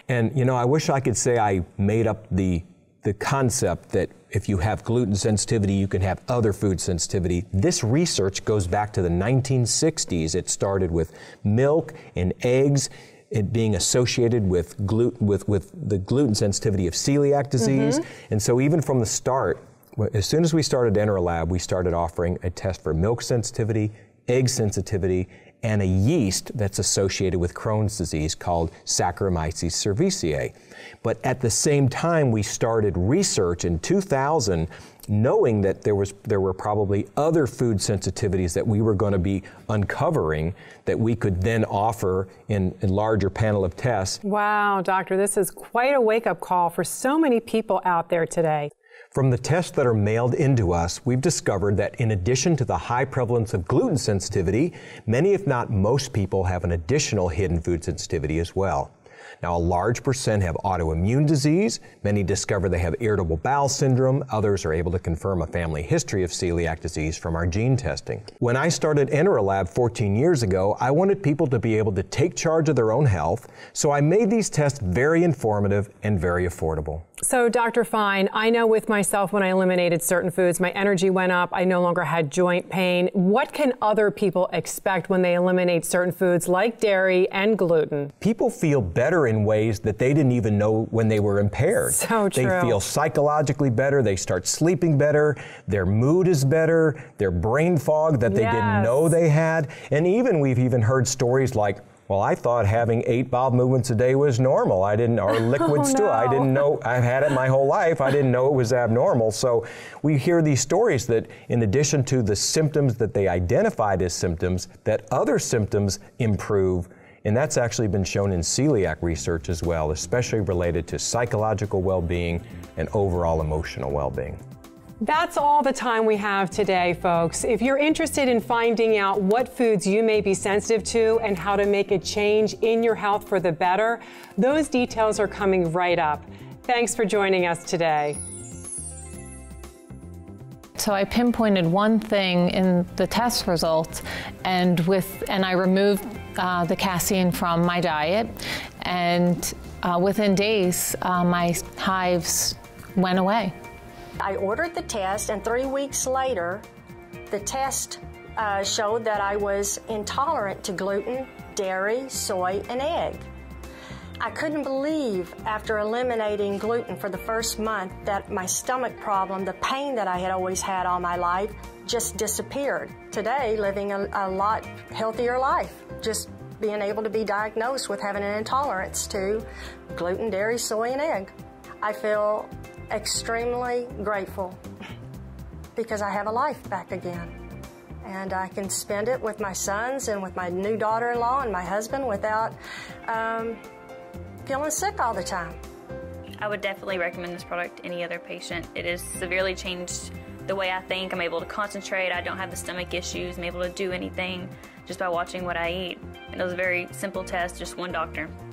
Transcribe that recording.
And you know, I wish I could say I made up the the concept that if you have gluten sensitivity, you can have other food sensitivity. This research goes back to the 1960s. It started with milk and eggs. It being associated with gluten with, with the gluten sensitivity of celiac disease. Mm-hmm. And so even from the start, as soon as we started Enterolab, we started offering a test for milk sensitivity, egg sensitivity, and a yeast that's associated with Crohn's disease called Saccharomyces cerevisiae. But at the same time, we started research in 2000 knowing that there was there were probably other food sensitivities that we were going to be uncovering that we could then offer in a larger panel of tests Wow, doctor, this is quite a wake up call for so many people out there today. From the tests that are mailed into us, we've discovered that in addition to the high prevalence of gluten sensitivity, many, if not most people, have an additional hidden food sensitivity as well. Now, a large percent have autoimmune disease. Many discover they have irritable bowel syndrome. Others are able to confirm a family history of celiac disease from our gene testing. When I started Enterolab 14 years ago, I wanted people to be able to take charge of their own health, so I made these tests very informative and very affordable. So, Dr. Fine, I know with myself when I eliminated certain foods, my energy went up. I no longer had joint pain. What can other people expect when they eliminate certain foods like dairy and gluten? People feel better in ways that they didn't even know when they were impaired. So true. They feel psychologically better. They start sleeping better. Their mood is better. Their brain fog that they Yes. didn't know they had. And even we've even heard stories like, well, I thought having eight bowel movements a day was normal. I didn't, or oh, liquid Oh, stool. I didn't know. I've had it my whole life. I didn't know it was abnormal. So we hear these stories that, in addition to the symptoms that they identified as symptoms, that other symptoms improve. And that's actually been shown in celiac research as well, especially related to psychological well being and overall emotional well being. That's all the time we have today, folks. If you're interested in finding out what foods you may be sensitive to and how to make a change in your health for the better, those details are coming right up. Thanks for joining us today. So I pinpointed one thing in the test results, and with and I removed uh, the casein from my diet, and uh, within days, uh, my hives went away. I ordered the test, and three weeks later, the test uh, showed that I was intolerant to gluten, dairy, soy, and egg. I couldn't believe after eliminating gluten for the first month that my stomach problem, the pain that I had always had all my life, just disappeared. Today, living a, a lot healthier life, just being able to be diagnosed with having an intolerance to gluten, dairy, soy, and egg. I feel extremely grateful because I have a life back again. And I can spend it with my sons and with my new daughter in law and my husband without um, feeling sick all the time. I would definitely recommend this product to any other patient. It has severely changed the way I think. I'm able to concentrate. I don't have the stomach issues. I'm able to do anything just by watching what I eat. And it was a very simple test, just one doctor.